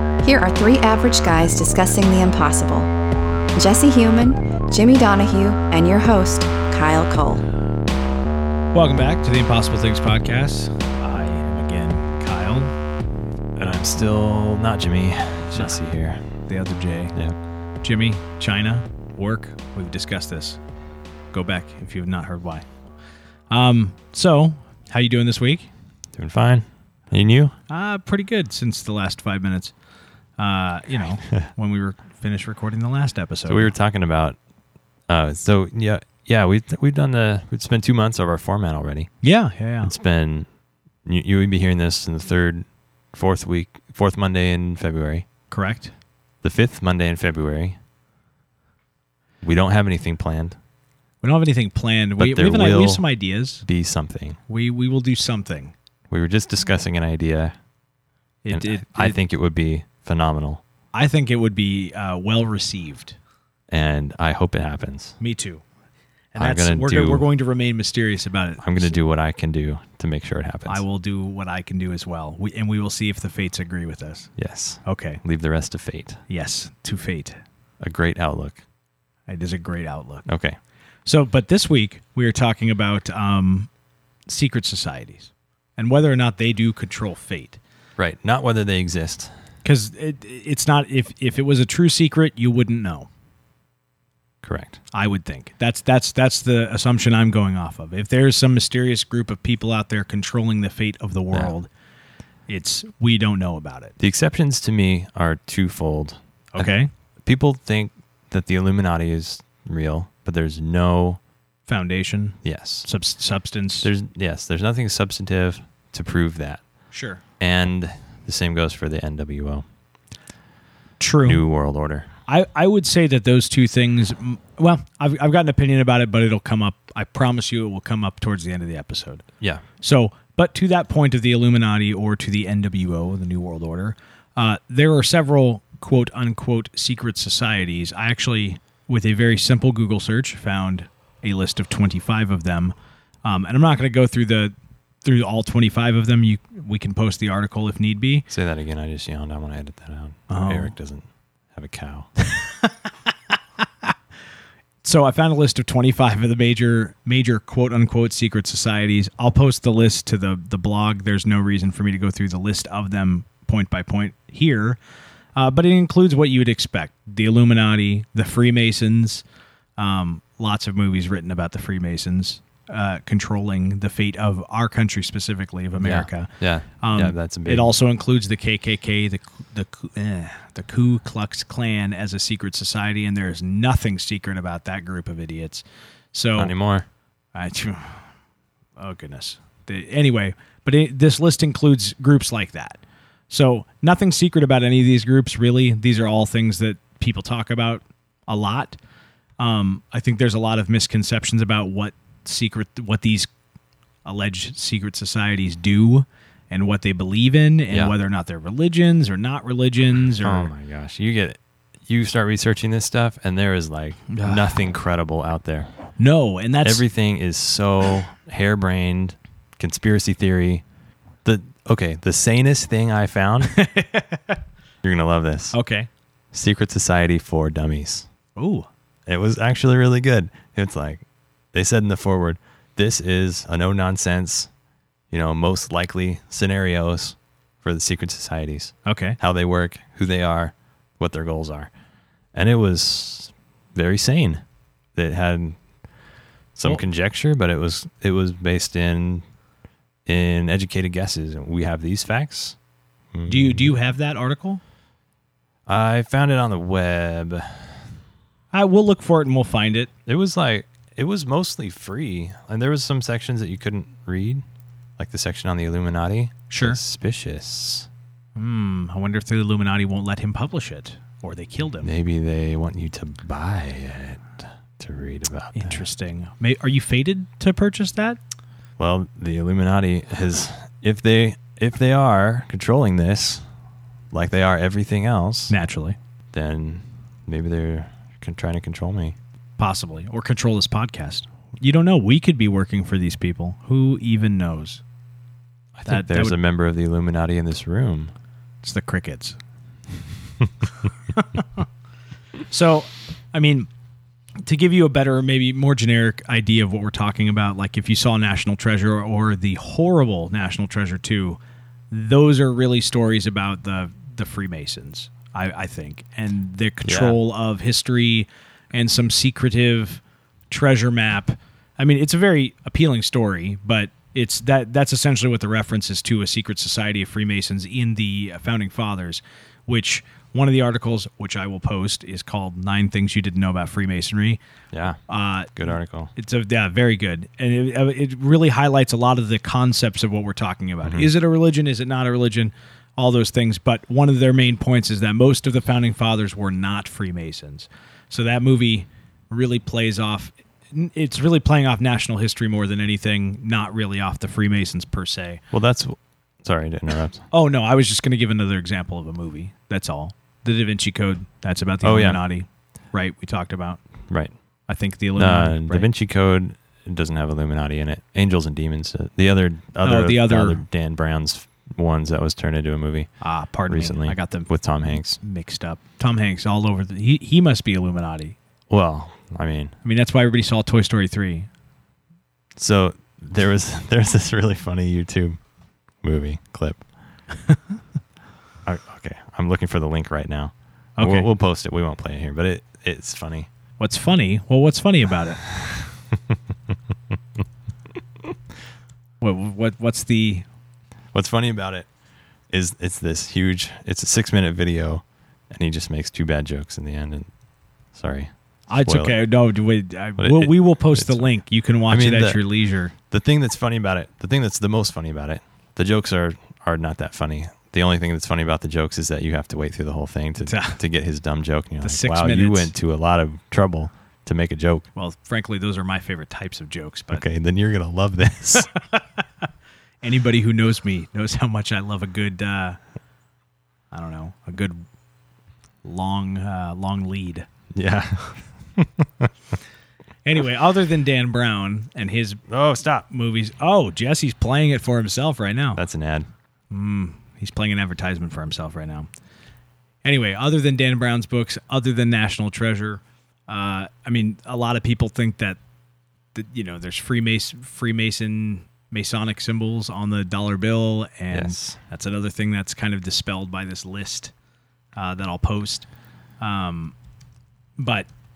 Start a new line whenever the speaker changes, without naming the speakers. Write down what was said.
Here are three average guys discussing the impossible Jesse Human, Jimmy Donahue, and your host, Kyle Cole.
Welcome back to the Impossible Things podcast. I am again Kyle,
And I'm still not Jimmy. Jesse here.
the other J.
Yeah.
Jimmy, China, work. We've discussed this. Go back if you have not heard why. Um, so how you doing this week?
Doing fine. And you?
Uh, pretty good since the last five minutes. Uh, you know, when we were finished recording the last episode.
So we were talking about uh so yeah yeah, we've we've done the we've spent two months of our format already.
yeah, yeah, yeah.
It's been you you would be hearing this in the third fourth week fourth Monday in February.
Correct.
The fifth Monday in February. We don't have anything planned.
We don't have anything planned.
But
We, we,
there
have an, idea- we
will-
have some ideas.
Be something.
We we will do something.
We were just discussing an idea.
It,
and
it,
I
it-
think it would be phenomenal.
I think it would be uh, well received.
And I hope it happens.
Me too. And
I'm
that's
gonna
we're, gonna,
do-
we're going to remain mysterious about it.
I'm gonna do what I can do to make sure it happens.
I will do what I can do as well, we, and we will see if the fates agree with us.
Yes.
Okay.
Leave the rest to fate.
Yes, to fate.
A great outlook.
It is a great outlook.
Okay.
So, but this week we are talking about um, secret societies and whether or not they do control fate.
Right. Not whether they exist.
Because it, it's not if if it was a true secret, you wouldn't know.
Correct.
I would think that's that's that's the assumption I'm going off of. If there's some mysterious group of people out there controlling the fate of the world, it's we don't know about it.
The exceptions to me are twofold.
Okay,
People think that the Illuminati is real, but there's no
foundation,
yes.
sub- substance.
There's yes, there's nothing substantive to prove that.
sure,
And the same goes for the NWO,
true.
New World Order.
I I would say that those two things. mm, Well, I've I've got an opinion about it, but it'll come up. I promise you, it will come up towards the end of the episode.
Yeah.
So, but to that point of the Illuminati or to the NWO, the New World Order, uh, there are several quote unquote secret societies. I actually, with a very simple Google search, found a list of 25 of them. Um, and I'm not going to go through the through all 25 of them. You we can post the article if need be.
Say that again. I just yawned. I want to edit that out.
Oh.
Eric doesn't have a cow.
So I found a list of 25 of the major major quote unquote secret societies. I'll post the list to the the blog. There's no reason for me to go through the list of them point by point here, uh, but it includes what you would expect: the Illuminati, the Freemasons. Um, lots of movies written about the Freemasons uh, controlling the fate of our country, specifically of America.
Yeah.
Um,
yeah, that's a big
It also includes the KKK, the the eh, the Ku Klux Klan as a secret society, and there is nothing secret about that group of idiots. So,
not anymore.
I, oh goodness. The, anyway, but it, this list includes groups like that. So nothing secret about any of these groups, really. These are all things that people talk about a lot. Um, I think there's a lot of misconceptions about what secret, what these alleged secret societies do, and what they believe in, and
Yeah.
whether or not they're religions or not religions. Or
Oh my gosh, you get you start researching this stuff, and there is like nothing credible out there.
no, and that's
Everything is so harebrained, conspiracy theory. The okay, the sanest thing I found. you're gonna love this.
okay.
Secret Society for Dummies.
Ooh,
It was actually really good. It's like they said in the foreword, this is a no nonsense, you know, most likely scenarios for the secret societies
okay.
how they work, who they are, what their goals are. And it was very sane. It had some
Well-
conjecture, but it was it was based in in educated guesses. And we have these facts.
Do you do you have that article?
I found it on the web.
I will look for it and we'll find it.
It was like it was mostly free, and there was some sections that you couldn't read, like the section on the Illuminati.
Sure.
Suspicious.
Hmm, I wonder if the Illuminati won't let him publish it, or they killed him.
Maybe they want you to buy it to read about. that.
Interesting. May, are you fated to purchase that?
Well, the Illuminati has if they if they are controlling this like they are everything else,
Naturally,
then maybe they're con- trying to control me.
possibly, or control this podcast. You don't know. We could be working for these people. Who even knows? I that
That, there's
would-
a member of the Illuminati in this room.
It's the crickets. so, I mean, to give you a better, maybe more generic idea of what we're talking about, like if you saw National Treasure or the horrible National Treasure 2, those are really stories about the, the Freemasons, I, I think, and their control of history and some secretive treasure map. I mean, it's a very appealing story, but it's that that's essentially what the reference is to a secret society of Freemasons in the founding fathers, which one of the articles which I will post is called Nine Things You Didn't Know About Freemasonry.
Yeah.
Uh,
Ah. Good article.
it's a yeah, very good, and it, uh, it really highlights a lot of the concepts of what we're talking about.
Mm-hmm.
Is it a religion? Is it not a religion? All those things. But one of their main points is that most of the founding fathers were not Freemasons. So that movie really plays off. It's really playing off national history more than anything, not really off the Freemasons per se.
Well, that's. Sorry to interrupt.
Oh no, I was just going to give another example of a movie. That's all. The Da Vinci Code. That's about the
Oh, yeah.
Illuminati, right? We talked about.
Right.
I think the
Uh,
Illuminati.
Da
right?
Vinci Code doesn't have Illuminati in it. Angels and Demons. uh, The other, other,
Oh, the other-
Dan Brown's ones that was turned into a movie
Ah, pardon
recently.
me. I got them
with Tom Hanks.
mixed up. Tom Hanks all over the he he must be Illuminati.
Well, I mean,
I mean that's why everybody saw Toy Story three.
so there was there's this really funny YouTube movie clip. I, okay, I'm looking for the link right now.
Okay.
We'll, we'll post it. We won't play it here, but it it's funny.
What's funny? Well, what's funny about it? what what what's the
What's funny about it is it's this huge. It's a six minute video, and he just makes two bad jokes in the end. And sorry,
Ah, it's
Spoil
okay. No, wait. I,
But it-
we'll, we will
it's
post the
fine.
link. You can watch
mean,
it at
the-
your leisure.
the thing that's funny about it, the thing that's the most funny about it, the jokes are are not that funny. The only thing that's funny about the jokes is that you have to wait through the whole thing to to get his dumb joke. And you're
The
like,
six
wow, you
minutes.
went to a lot of trouble to make a joke.
Well, frankly, those are my favorite types of jokes. But
Okay, then you're gonna love this.
anybody who knows me knows how much I love a good, uh, I don't know, a good long uh, long lead.
yeah.
Anyway, other than Dan Brown and his
Oh, stop.
movies. Oh, Jesse's playing it for himself right now.
That's an ad.
He's playing an advertisement for himself right now. Anyway, other than Dan Brown's books, other than National Treasure, uh, I mean, a lot of people think that that you know there's Freemason Freemason Masonic symbols on the dollar bill, and
Yes.
that's another thing that's kind of dispelled by this list uh, that I'll post. Um, but